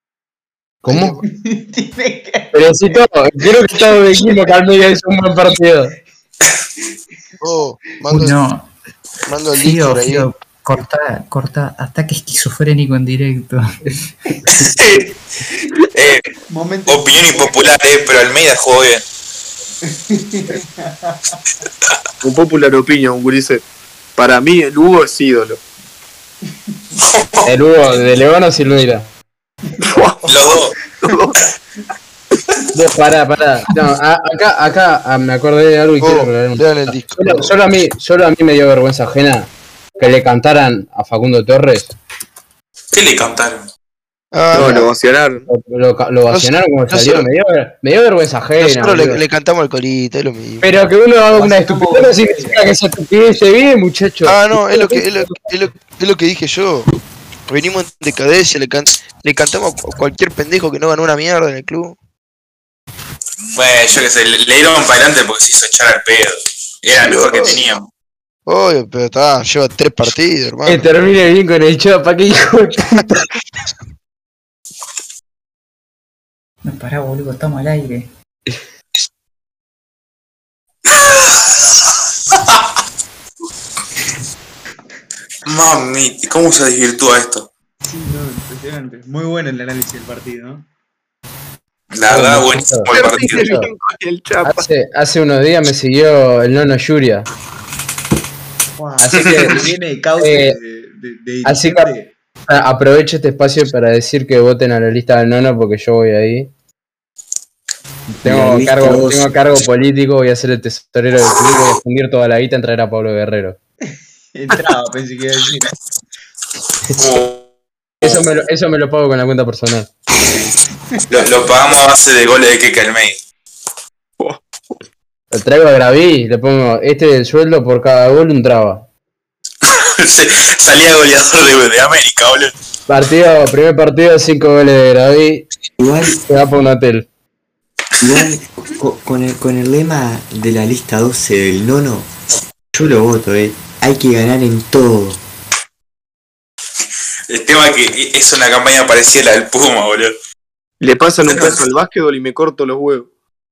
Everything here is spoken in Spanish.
¿Cómo? Tiene que. Pero si todo, creo que todo el equipo que Almeida hizo un buen partido. Oh, mando, Uy, no. mando el link Fío, por ahí. fío. Cortá, cortá. Ataque esquizofrénico en directo. eh Momento. opinión impopular, eh, pero Almeida jugó bien. Un popular opinion, gurice. Para mí, el Hugo es ídolo. El Hugo, de León o Silveira. Los dos. No, Pará, pará. No, a- acá, acá ah, me acordé de algo y quiero Oh, aclarar un- lean el disco. Solo, solo a mí, solo a mí me dio vergüenza ajena que le cantaran a Facundo Torres. ¿Qué le cantaron? Ah, No, lo emocionaron. Lo, lo, lo vacionaron como Nosotros- salió. Me dio, me dio vergüenza ajena. nosotros le, boludo. le cantamos el corito, es lo mismo. Pero que uno haga una estupidez no significa que esa estupidez esté bien, muchacho. Ah, no, es lo que, es lo, es lo- es lo que dije yo. Venimos en decadencia, le, can- le cantamos a cu- cualquier pendejo que no ganó una mierda en el club. Bueno, yo qué sé, le, le dieron para adelante porque se hizo echar al pedo. Era lo mejor que teníamos. Oye, pero está, lleva tres partidos, hermano. Que termine bien con el chapa, que hijo de puta. No, pará, boludo, estamos al aire. Mami, ¿cómo se desvirtúa esto? Sí, no, impresionante. Muy bueno el análisis del partido, ¿no? La verdad, buenísimo el partido. El chapa. Hace, hace unos días me siguió el nono Yuria. Así que- viene de causa de, eh, de, de así dirigente. A- Aprovecho este espacio para decir que voten a la lista del nono porque yo voy ahí. La Tengo lista cargo, dos. tengo cargo político, voy a ser el tesorero del club, voy a fundir toda la guita en traer a Pablo Guerrero. entraba, pensé que iba a decir. Uh, Eso me lo, eso me lo pago con la cuenta personal. Lo, lo pagamos a base de goles de Keke Almeida. Lo traigo a Graví, le pongo este del sueldo por cada gol un traba. Se- Salía goleador de, de América, boludo. Partido, primer partido, cinco goles de Graví, Igual, se va por un hotel. igual co- con, el, con el lema de la lista 12 del nono, yo lo voto, eh. Hay que ganar en todo. El tema que es una campaña parecida a la del Puma, boludo. Le pasan un peso al básquetbol y me corto los huevos.